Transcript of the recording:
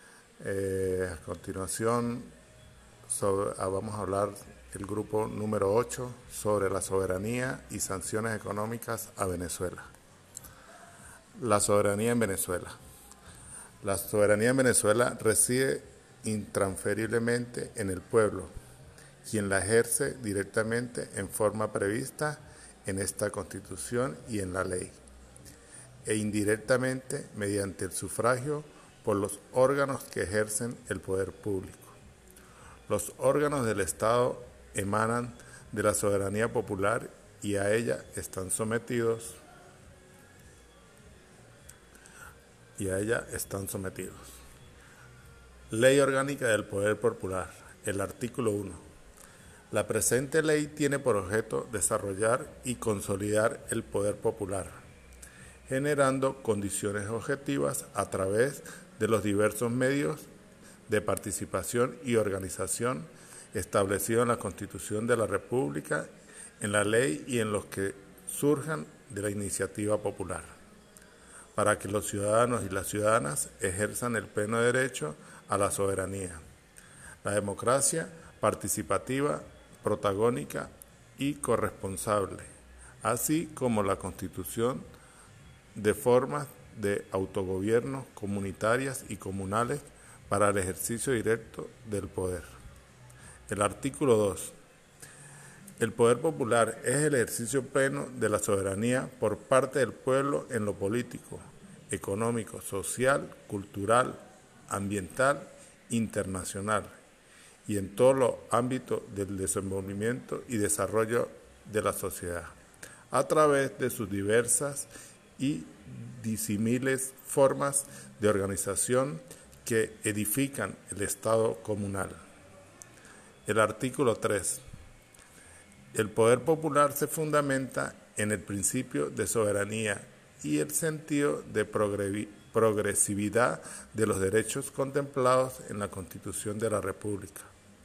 Eh, a continuación, ah, vamos a hablar del grupo número 8 sobre la soberanía y sanciones económicas a Venezuela. La soberanía en Venezuela. La soberanía en Venezuela reside intransferiblemente en el pueblo, quien la ejerce directamente en forma prevista en esta Constitución y en la ley e indirectamente mediante el sufragio por los órganos que ejercen el poder público. Los órganos del Estado emanan de la soberanía popular y a ella están sometidos y a ella están sometidos. Ley Orgánica del Poder Popular, el artículo 1. La presente ley tiene por objeto desarrollar y consolidar el poder popular generando condiciones objetivas a través de los diversos medios de participación y organización establecidos en la Constitución de la República, en la ley y en los que surjan de la iniciativa popular, para que los ciudadanos y las ciudadanas ejerzan el pleno derecho a la soberanía. La democracia participativa, protagónica y corresponsable, así como la Constitución de formas de autogobierno comunitarias y comunales para el ejercicio directo del poder. El artículo 2. El poder popular es el ejercicio pleno de la soberanía por parte del pueblo en lo político, económico, social, cultural, ambiental, internacional y en todos los ámbitos del desenvolvimiento y desarrollo de la sociedad, a través de sus diversas y disímiles formas de organización que edifican el Estado comunal. El artículo 3. El poder popular se fundamenta en el principio de soberanía y el sentido de progresividad de los derechos contemplados en la Constitución de la República,